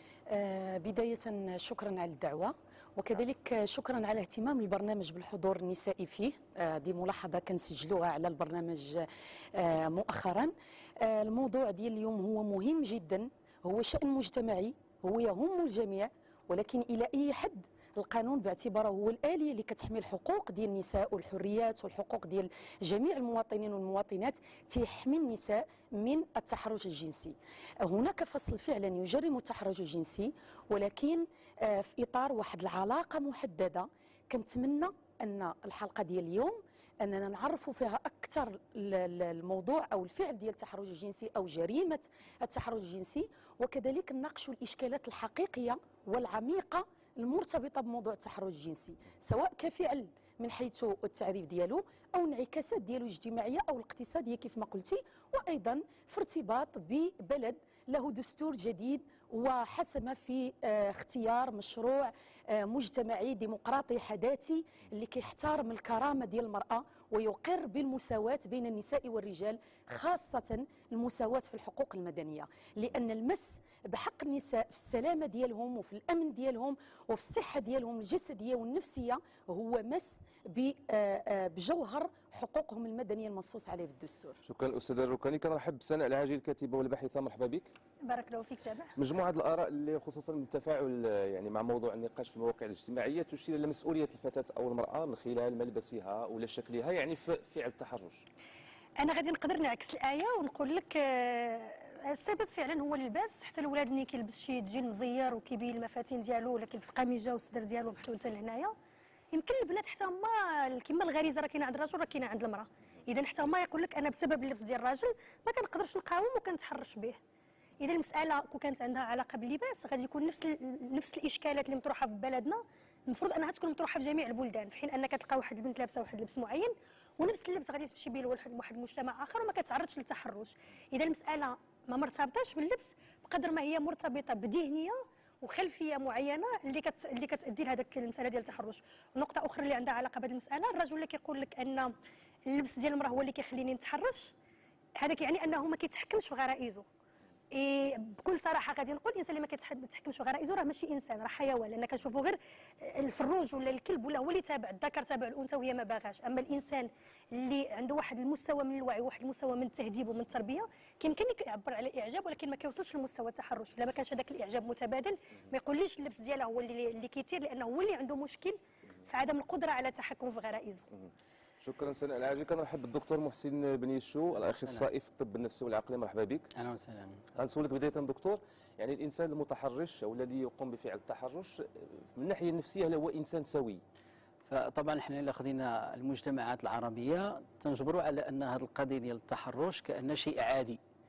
آه، بداية شكرا على الدعوة وكذلك شكرا على اهتمام البرنامج بالحضور النسائي فيه. دي ملاحظة كنسجلوها على البرنامج مؤخرا. الموضوع ديال اليوم هو مهم جدا هو شأن مجتمعي هو يهم الجميع ولكن إلى أي حد القانون باعتباره هو الآلية اللي كتحمي الحقوق ديال النساء والحريات والحقوق ديال جميع المواطنين والمواطنات تيحمي النساء من التحرش الجنسي. هناك فصل فعلا يجرم التحرش الجنسي ولكن آه، في إطار واحد العلاقة محددة. كنتمنى أن الحلقة ديال اليوم أننا نعرفوا فيها أكثر الموضوع أو الفعل ديال التحرش الجنسي أو جريمة التحرش الجنسي وكذلك نناقشوا الإشكالات الحقيقية والعميقة المرتبطة بموضوع التحرش الجنسي سواء كفعل من حيث التعريف ديالو أو انعكاسات ديالو الاجتماعية أو الاقتصادية كيف ما قلتي وأيضا في ارتباط ببلد له دستور جديد وحسم في آه، اختيار مشروع آه، مجتمعي ديمقراطي حداثي اللي كيحترم الكرامة ديال المرأة ويقر بالمساواة بين النساء والرجال خاصة المساواة في الحقوق المدنية لأن المس بحق النساء في السلامة ديالهم وفي الأمن ديالهم وفي الصحة ديالهم الجسدية والنفسية هو مس آه، بجوهر حقوقهم المدنية المنصوص عليه في الدستور. شكرا أستاذ الركاني. كنرحب بسناء العاجل الكاتبة والباحثة. مرحبا بك. بارك الله فيك جماعة مجموعة الآراء اللي خصوصا التفاعل يعني مع موضوع النقاش في المواقع الاجتماعية تشير إلى مسؤولية الفتاة أو المرأة من خلال ملبسها ولا شكلها يعني في فعل التحرش. أنا غادي نقدر نعكس الايه ونقول لك آه، السبب فعلا هو اللباس حتى الولاد ملي كيلبس شي دجين مزير وكيبين المفاتين ديالو ولا كيلبس قميجة والصدر ديالو محلول حتى لهنايا يمكن البنات حتى هما كما الغريزة راه كاينة عند الرجل راه كاينة عند المرأة. اذا حتى هما يقول لك أنا بسبب اللبس ديال الراجل ما كنقدرش نقاوم وكنتحرش به. اذا المسألة كون كانت عندها علاقة باللباس غادي يكون نفس نفس الإشكالات اللي مطروحة في بلدنا. المفروض أنها تكون مطروحة في جميع البلدان في حين أنك تلقى واحد البنت لابسة واحد اللبس معين ونفس اللبس غادي تمشي به لواحد واحد المجتمع آخر وما كتعرضش للتحرش. إذا المسألة ما مرتبطاش باللبس بقدر ما هي مرتبطة بذهنيه وخلفية معينة اللي كت... اللي كتأدي لهذاك المسألة ديال التحرش. ونقطه أخرى اللي عندها علاقة بهذه المسألة الرجل اللي كيقول لك أن اللبس ديال المرأة هو اللي كيخليني نتحرش هذاك يعني أنه ما كيتحكمش في غرائزه. إيه بكل صراحة غادي نقول الانسان اللي ما كيتحكمش في غرائزه راه ماشي إنسان راه حيوان. لأن كنشوفوا غير الفروج ولا الكلب ولا هو اللي تابع الذكر تابع الأنثى وهي ما باغاش. أما الإنسان اللي عنده واحد المستوى من الوعي وواحد المستوى من التهذيب ومن التربية كيمكن لك يعبر على الإعجاب ولكن ما كيوصلش لمستوى التحرش. إلا ما كانش هذاك الإعجاب متبادل ما يقوليش اللبس ديالها هو اللي اللي كيثير لأنه هو اللي عنده مشكل في عدم القدرة على التحكم في غرائزه شكرا سناء العاجي كنرحب بالدكتور محسن بنيشو الأخصائي في الطب النفسي والعقلي. مرحبا بك. أهلا وسهلا. غنسولك بداية دكتور يعني الإنسان المتحرش أو الذي يقوم بفعل التحرش من الناحية النفسية هل هو إنسان سوي؟ فطبعا إحنا إلا خدينا المجتمعات العربية تنجبروا على أن هذه القضية ديال التحرش كان شيء عادي